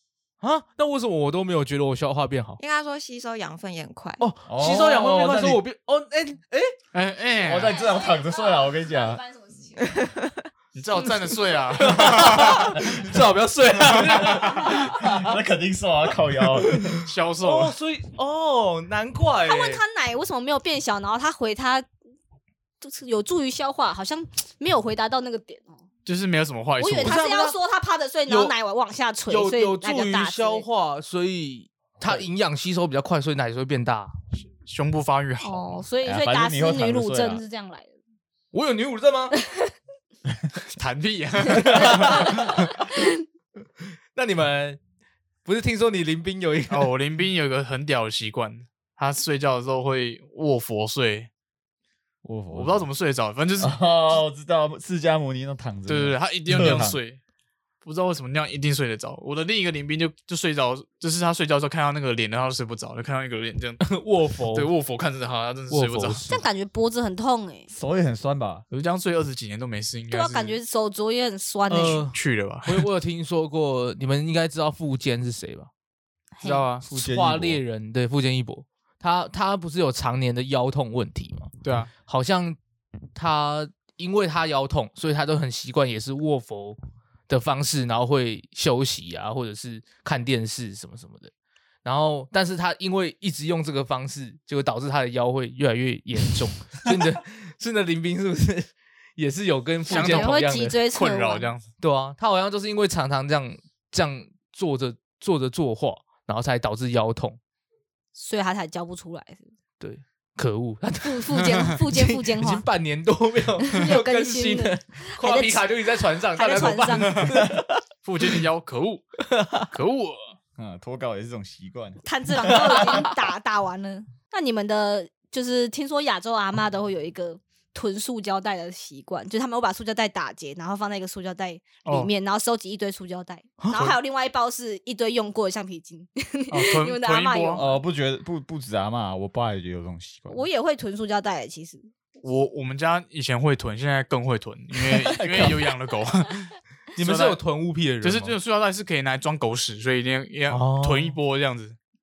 啊，那为什么我都没有觉得我消化变好？因为他说吸收养分也很快。”哦，吸收氧化变快，哦那说你我变哦，哎哎， 哎哎，我在这样躺着睡啊！我跟你 讲，生什么事情？啊你最好站着睡 啊！最好不要睡啊！那肯定瘦啊，靠腰。销 售哦，啊所以哦，难怪欸。他问他奶为什么没有变小，然后他回他就是有助于消化，好像没有回答到那个点哦。就是没有什么坏处。我以为不他是是啊不是要啊说他趴着睡，然有后奶往往下垂，有所以有助奶比较于大之类的消。化，所以它营养吸收比较快，所以奶就会变大。啊胸部发育好， 哦，所以哎呀所以反正达斯你以后女乳啊躺着睡啦症是这样来的。我有女乳症 吗？ 弹屁啊！那你们不是听说你林斌有一个哦，我林斌有个很屌的习惯，他睡觉的时候会卧佛睡，我哦我不知道怎么睡着，反正啊就是哦，我知道释迦牟尼那种躺着，对对对，，他一定要 那样睡，不知道为什么那样一定睡得着。我的另一个林斌就就睡着，就是他睡觉的时候看到那个脸，然后他就睡不着，就看到一个 脸这样，卧佛对卧佛看着他，他真的卧睡不佛着。式这样感觉脖子很痛哎，手也很酸吧？ 我就这样睡二十几年都没事，应该对啊，是感觉手肘也很酸哎。呃，去了吧？我有我有听说过，你们应该知道富坚是谁吧？嘿知道啊富坚，义画博猎人对富坚义博，他他不是有常年的腰痛问题吗？对啊，好像他因为他腰痛，所以他都很习惯也是卧佛的方式，然后会休息啊，或者是看电视什么什么的。然后，但是他因为一直用这个方式，就导致他的腰会越来越严重。所以你的，所以你的林斌是不是也是有跟附相件同可能同会样脊的？椎侧困扰弯这。样子。对啊，他好像就是因为常常这样这样坐着坐着作画，然后才导致腰痛。所以他才教不出来，对，可恶，他腹腹 肩腹肩腹肩已经化，半年多没 有没没有有更更新新了了，夸皮卡就一直在船上，大还家在怎么船办？ 上附近的腰，可恶，可恶！嗯，脱稿也是这种习惯。炭治郎都已经打打完了。 那你们的就是听说亚洲阿嬷都会有一个囤塑胶袋的习惯，就是他们会把塑胶袋打结，然后放在一个塑胶袋里面，然后收集一堆塑胶 袋，然后还有另外一包是一堆用过的橡皮 筋。哦你囤们的阿囤一嬷有波，哦，不觉得不不止阿妈，我爸也有这种习惯。我也会囤塑胶袋，其实我我们家以前会囤，现在更会囤，因为因为有养了 狗，你们是有囤物癖的人吗，就是这个塑料袋是可以拿来装狗屎，所以一定要一定哦要囤一波这样子，